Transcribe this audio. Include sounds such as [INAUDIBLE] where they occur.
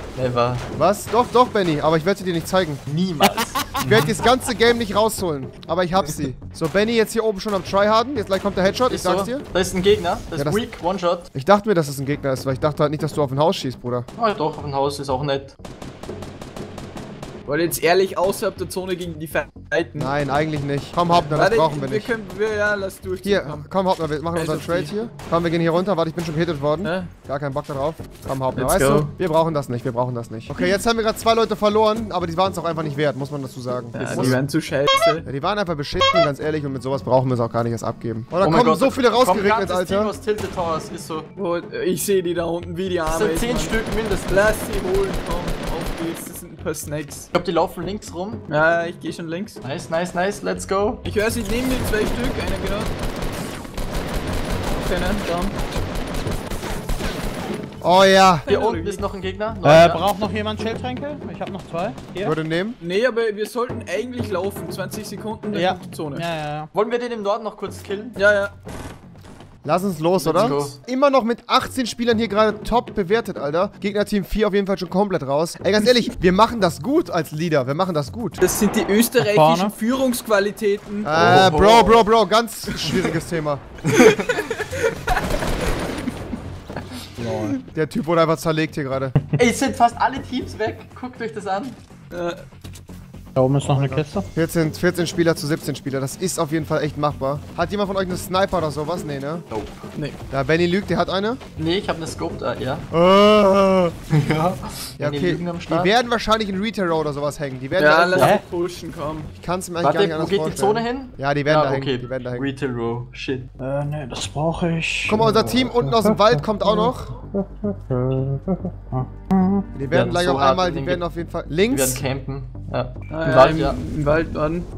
Never. Was? Doch, doch, Benny, aber ich werde sie dir nicht zeigen. Niemals. Ich werde das ganze Game nicht rausholen, aber ich hab sie. So, Benny jetzt hier oben schon am Tryharden. Jetzt gleich kommt der Headshot, ich sag's so. dir. Da ist ein Gegner. Das Ja, ist das- weak, One-Shot. Ich dachte mir, dass es ein Gegner ist, weil ich dachte halt nicht, dass du auf ein Haus schießt, Bruder. Oh, doch, auf ein Haus ist auch nett. Wollt ihr jetzt ehrlich außerhalb der Zone gegen die fighten? Nein, eigentlich nicht. Komm, Hauptner, das Warte, brauchen wir wir nicht. können, wir, ja, lass durch. Hier, komm, Hauptner, wir machen Also unseren Trade hier. Komm, wir gehen hier runter. Warte, ich bin schon gehittet worden. Ja. Gar keinen Bock darauf. Komm, Hauptner, Let's weißt go. du? Wir brauchen das nicht, wir brauchen das nicht. Okay, jetzt haben wir gerade zwei Leute verloren, aber die waren es auch einfach nicht wert, muss man dazu sagen. Ja, die werden zu scheiße. ja, die waren einfach beschissen, ganz ehrlich, und mit sowas brauchen wir es auch gar nicht erst abgeben. Oh, da Oh mein kommen Gott, so viele rausgeregnet, ganzes Team Alter. aus Tilted Towers, ist so. Ich sehe die da unten wie die Das Arme. sind 10 Stück mindestens. Lass sie holen, komm, paar Snacks. Ich glaube, die laufen links rum. Ja, ich gehe schon links. Nice, nice, nice. Let's go. Ich höre sie neben mir zwei Stück. Einer genau. Keiner, down. Oh ja. Hier unten ist noch ein Gegner. Äh, Neun, ja. braucht noch jemand Schildtränke? Ich habe noch zwei. Hier. Würde nehmen. Nee, aber wir sollten eigentlich laufen. 20 Sekunden, dann Ja. Zone. Ja, ja, ja. Wollen wir den im Norden noch kurz killen? ja. ja. Lass uns los, Let's oder? go. Immer noch mit 18 Spielern hier gerade top bewertet, Alter. Gegnerteam 4 auf jeden Fall schon komplett raus. Ey, ganz ehrlich, wir machen das gut als Leader. Wir machen das gut. Das sind die österreichischen vorne. Führungsqualitäten. Äh, Oh. Bro, Bro, Bro, ganz schwieriges Thema. [LAUGHS] Der Typ wurde einfach zerlegt hier gerade. Ey, es sind fast alle Teams weg. Guckt euch das an. Äh, Da oben ist noch eine Kiste. 14, 14 Spieler zu 17 Spieler, das ist auf jeden Fall echt machbar. Hat jemand von euch eine Sniper oder sowas? Nee, ne? Nope. nee. Da Benny lügt, der hat eine. Nee, ich habe eine Scope da, ja. [LAUGHS] Ja. Ja, Die okay. Die werden wahrscheinlich in Retail Row oder sowas hängen. Die werden Ja, da lass die pushen, komm. Ich kann es mir eigentlich gar nicht Warte, wo anders geht die vorstellen. Zone hin? Ja, die werden Ja, da okay. hängen. Die werden da hängen. Retail Row. Shit. Äh, nee, das brauche ich. Guck mal, unser Team unten aus dem Wald kommt auch noch. [LAUGHS] Die werden Ja, gleich so auf einmal, in die den werden auf jeden Fall. Wir werden Links. campen. Ja. Ah, Im ja, Wald, im, ja. Im Wald, Norden.